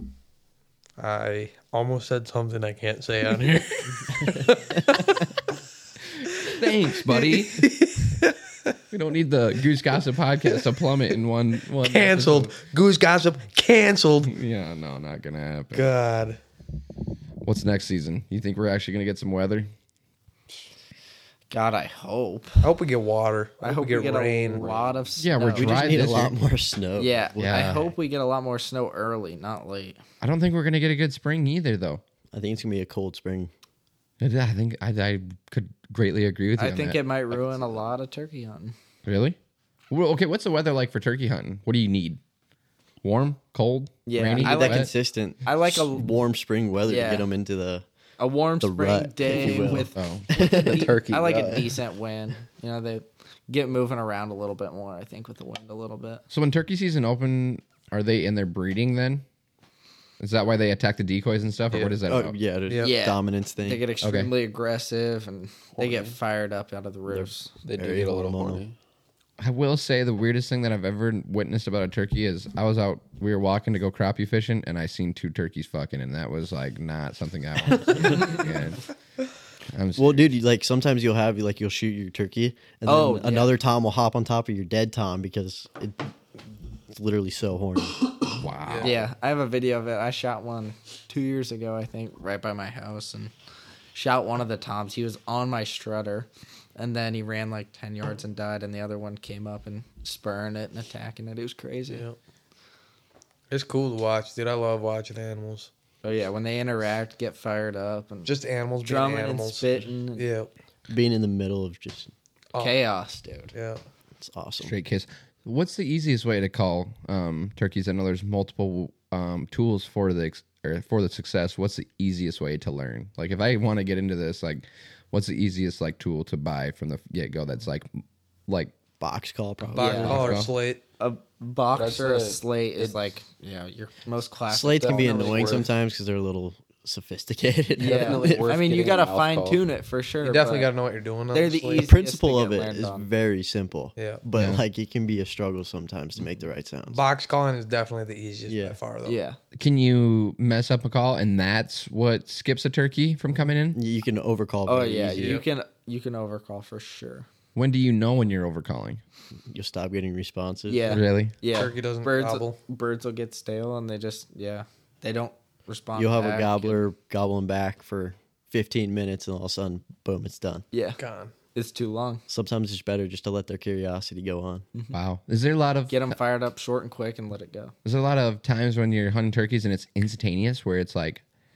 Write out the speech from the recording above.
I almost said something I can't say on here. Thanks, buddy. we don't need the Goose Gossip podcast to plummet in one one. canceled. Goose gossip canceled. episode. Yeah, no, not gonna happen. God. What's next season? You think we're actually gonna get some weather? God, I hope. I hope we get water. I hope we get, rain. a lot of snow. Yeah, we're We just Dry need a this lot year. more snow. Yeah, Yeah. I hope we get a lot more snow early, not late. I don't think we're gonna get a good spring either, though. I think it's gonna be a cold spring. I think I, I could greatly agree with you. I on think that. it might ruin a lot of turkey hunting. really. Well, okay, what's the weather like for turkey hunting? What do you need? Warm, cold, Yeah, rainy. I I like wet? like- consistent. I like a- s- warm spring weather Yeah. to get them into the. A warm spring rut, if day you will. with Oh, the turkey I like rut. a decent wind. You know, they get moving around a little bit more. I think with the wind a little bit. so when turkey season open, are they in their breeding then? Is that why they attack the decoys and stuff, or what is that? Oh about? yeah, the Yeah. Yeah. dominance They thing. get extremely aggressive and they get fired up out of the roofs. They do Very get a little hormonal. horny. I will say the weirdest thing that I've ever witnessed about a turkey is I was out, we were walking to go crappie fishing, and I seen two turkeys fucking, and that was like not something I wanted. to see. And I'm Well, dude, you, like sometimes you'll have like you'll shoot your turkey, and Oh, then yeah. another tom will hop on top of your dead tom because it, it's literally so horny. wow. Yeah, I have a video of it. I shot one two years ago, I think, right by my house, and shot one of the toms. He was on my strutter, and then he ran like ten yards and died, and the other one came up and spurring it and attacking it. It was crazy. Yeah. It's cool to watch, dude. I love watching animals. Oh yeah, when they interact, get fired up and Just animals being drumming and animals. spitting, and Yeah. Being in the middle of just oh. chaos, dude. Yeah. it's awesome. Straight kiss. What's the easiest way to call um, turkeys? I know there's multiple um, tools for the ex- or for the success. What's the easiest way to learn? Like, if I want to get into this, like, what's the easiest like tool to buy from the get go? That's like, like Box call probably. Box Yeah. collar Well. slate. A box That's or a it. slate is like you know your most classic. Slates can be Definitely annoying worth- sometimes because they're a little sophisticated. yeah. Definitely worth I mean, you getting a gotta mouth fine call. tune it for sure. You definitely but- got to know what you're doing. On They're the the slate. the easy- principle Yes, of they get it is land on. very simple. Yeah. But Yeah. like it can be a struggle sometimes to make the right sounds. Box calling is definitely the easiest Yeah. by far, though. Yeah. can you mess up a call and that's what skips a turkey from coming in? You can overcall. Oh very yeah, easy. you can you can overcall for sure. When do you know when you're overcalling? You'll stop getting responses. Yeah. Really? Yeah, Turkey doesn't birds. gobble. Birds will get stale, and they just yeah, they don't respond. You'll have a back. gobbler gobbling back for 15 minutes, and all of a sudden, boom, it's done. Yeah, Gone. it's too long. Sometimes it's better just to let their curiosity go on. Oh, Wow. Is there a lot of Get them fired up, short and quick, and let it go. There's a lot of times when you're hunting turkeys and it's instantaneous where it's like,